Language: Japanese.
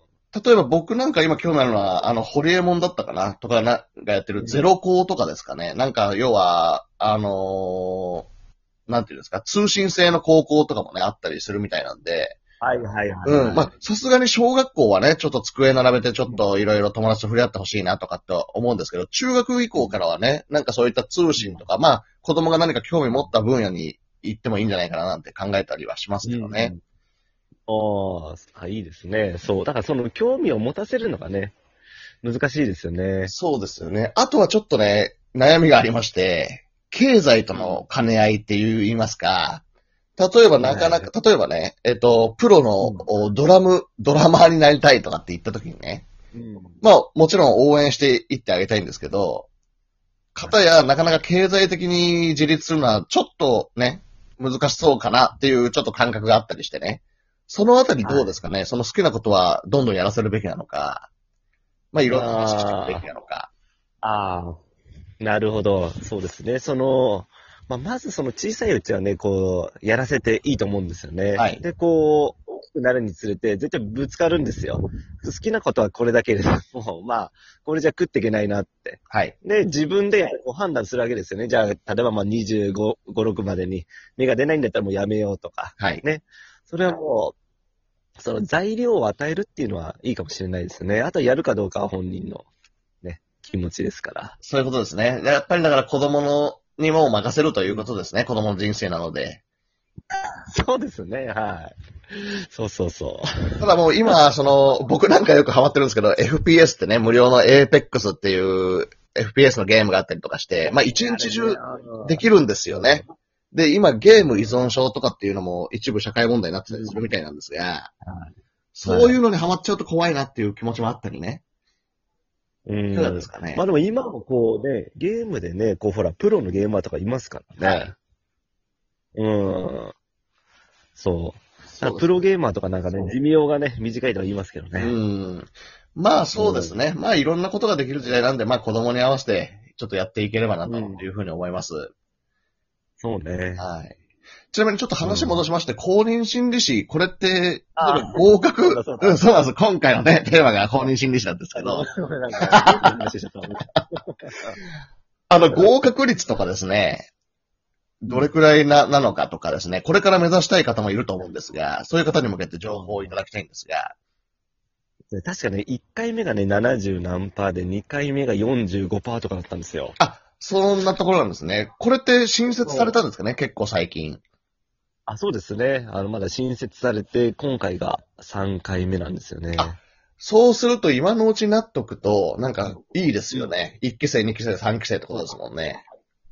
例えば僕なんか今興味あるのは、あの、ホリエモンだったかなとかな、がやってるゼロ校とかですかね。なんか、要は、あのーなんていうんですか、通信制の高校とかもね、あったりするみたいなんで、はいはいはい。うん。まあ、さすがに小学校はね、ちょっと机並べてちょっといろいろ友達と触れ合ってほしいなとかって思うんですけど、中学以降からはね、なんかそういった通信とか、まあ、子供が何か興味持った分野に行ってもいいんじゃないかななんて考えたりはしますけどね。うん。あーあ、いいですね。そう。だからその興味を持たせるのがね、難しいですよね。そうですよね。あとはちょっとね、悩みがありまして、経済との兼ね合いって言いますか、例えばなかなか、例えばね、えっと、プロのおドラム、ドラマーになりたいとかって言った時にね、うん。まあもちろん応援していってあげたいんですけど、方やなかなか経済的に自立するのはちょっとね、難しそうかなっていうちょっと感覚があったりしてね、そのあたりどうですかね、その好きなことはどんどんやらせるべきなのか、まあいろんな話していくべきなのか、ああ、なるほど。そうですね。その、まあ、まずその小さいうちはね、こう、やらせていいと思うんですよね。はいで、こう、大きくなるにつれて、絶対ぶつかるんですよ。好きなことはこれだけれど も、まあ、これじゃ食っていけないなって。はい。で、自分でこう判断するわけですよね。じゃあ、例えばまあ25、5、6までに芽が出ないんだったらもうやめようとか。はい。それはもう、その材料を与えるっていうのはいいかもしれないですね。あとはやるかどうかは本人のね、気持ちですから。そういうことですね。やっぱりだから子供のにも任せるということですね。子供の人生なので。そうですね、はい。そうそうそただもう今、その、僕なんかよくハマってるんですけど、FPS ってね、無料の Apex っていう FPS のゲームがあったりとかして、まあ一う。日中でできるんですよね。で、今ゲーム依存症とかっていうのも一部社会問題になってたりするみたいなんですが、そういうのにハマっちゃうと怖いなっていう気持ちもあったりね。うんいかがですかねまあ。でも今もこうね、ゲームでね、こうほら、プロのゲーマーとかいますからね。はいうん。そう。そうですねプロゲーマーとかなんかね、寿命がね、短いとは言いますけどね。うん。まあそうですね。まあいろんなことができる時代なんで、まあ子供に合わせてちょっとやっていければなというふうに思います。そうね。はい。ちなみにちょっと話戻しまして、公認心理師、これって、あー合格、そううだん、そそううだなん です。今回のね、テーマが公認心理師なんですけど、なんか話しちゃったあの、合格率とかですね、どれくらいな、なのかとかですね、これから目指したい方もいると思うんですが、そういう方に向けて情報をいただきたいんですが、確かね、1回目がね、70何パーで、2回目が45パーとかだったんですよ。あ、そんなところなんですね。これって新設されたんですかね結構最近。あ、そうですね。あの、まだ新設されて、今回が3回目なんですよね。あそうすると今のうちになっとくと、なんかいいですよね。1期生、2期生、3期生ってことですもんね。